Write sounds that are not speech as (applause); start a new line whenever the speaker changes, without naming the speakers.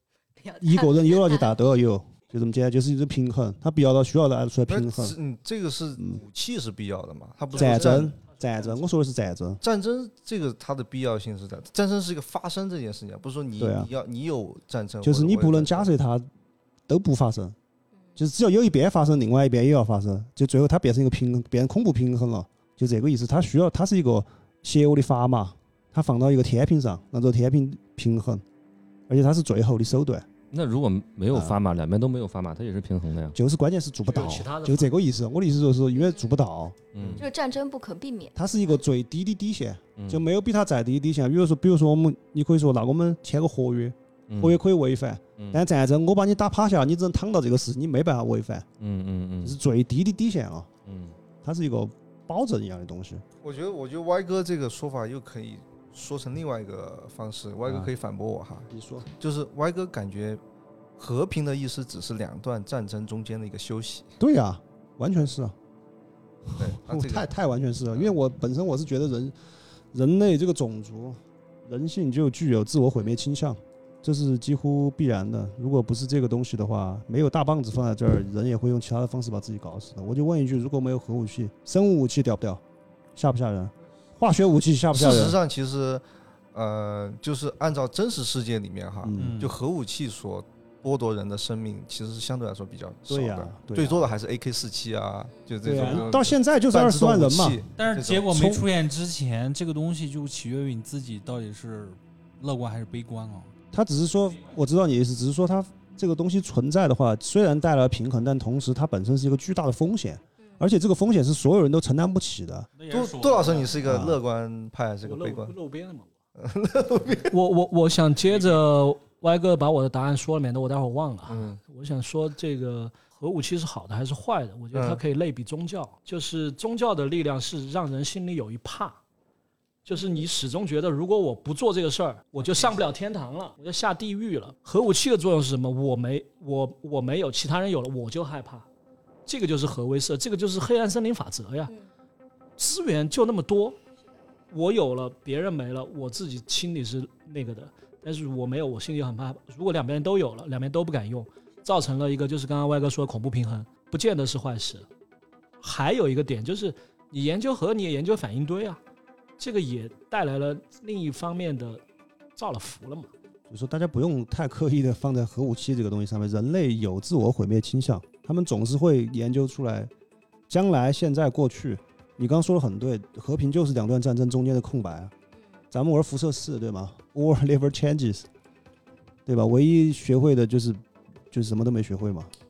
不要
一个
看 (laughs)
人有了就大家都要有，就这么简单，就是一种平衡。它必要到需要的拿出来
不
平衡
是，。嗯，这个是
嗯
武器是必要的嘛？它不是说
战争，战争，我说的是战
呃
争。
战争这个它的必要性是在战争是一个发生这件事情啊，不是说你、
对啊
你要你有战争，
就
或
是
者
你
我有
不能
战
假
争
设它都不发生，就是只要有一边发生，另外一边也要发生，就最后它变成一个平衡，变成恐怖平衡了，就这个意思。它需要，它是一个邪恶的砝码，它放到一个天平上，让这个天平平衡，而且它是最后的手段，
那如果没有砝码，两边都没有砝码，它也是平衡的呀。
就是关键是做不到
就有其他的，
就这个意思。我的意思就是说，因为做不到，
嗯
这，个战争不可避免。
它是一个最低的底线，
嗯
就没有比它再低的底线。比如说，比如说我们，你可以说，那我们签个合约，
嗯
合约可以违反，
嗯
但战争我把你打趴下，你只能躺到这个事，你没办法违反，
嗯嗯
这是
嗯
最低的底线了。
嗯，
它是一个保证一样的东西。
我觉得，我觉得歪哥这个说法又可以说成另外一个方式，歪哥
啊
可以反驳我哈，
你说，
就是歪哥感觉和平的意思只是两段战争中间的一个休息，
对呀、完全是啊，
对，那
我
这
(laughs) 太
个嗯
太完全是了、因为我本身我是觉得人人类这个种族人性就具有自我毁灭倾向，这是几乎必然的。如果不是这个东西的话，没有大棒子放在这儿，人也会用其他的方式把自己搞死的。我就问一句，如果没有核武器，生物武器屌不屌？吓不吓人？化学武器吓不吓
事
人？
实上其实，呃，就是按照真实世界里面哈，
嗯，
就核武器所剥夺人的生命，其实是相对来说比较少
对呀、
的，
对呀
最多的还是 AK 四七啊，就这
对呀、
种
到现在就是二十万人嘛，，
但是结果
这
没
种
出现之前，这个东西就取决于你自己到底是乐观还是悲观了。
他只是说，我知道你的意思，只是说它这个东西存在的话，虽然带来了平衡，但同时它本身是一个巨大的风险，而且这个风险是所有人都承担不起的。啊
杜杜老师，你是一个乐观派还是个
我
悲
露
观？ (laughs)
露边了嘛？我我我想接着歪哥把我的答案说了，免得我待会儿忘了啊。
嗯
我想说这个核武器是好的还是坏的？我觉得它
嗯
可以类比宗教，就是宗教的力量是让人心里有一怕，就是你始终觉得如果我不做这个事儿，我就上不了天堂了，我就下地狱了。核武器的作用是什么？我没我我没有，其他人有了我就害怕，这个就是核威慑，这个就是黑暗森林法则呀
嗯，
资源就那么多。我有了，别人没了，我自己心里是那个的，但是我没有，我心里很怕。如果两边都有了，两边都不敢用，造成了一个就是刚刚歪哥说的恐怖平衡，不见得是坏事。还有一个点就是，你研究核，你也研究反应堆啊，这个也带来了另一方面的造了福了嘛。
就说大家不用太刻意的放在核武器这个东西上面，人类有自我毁灭倾向，他们总是会研究出来将来、现在、过去。你刚刚说的很对，和平就是两段战争中间的空白啊。咱们玩辐射四对吗？War never changes，对吧？唯一学会的就是就是什么都没学会嘛。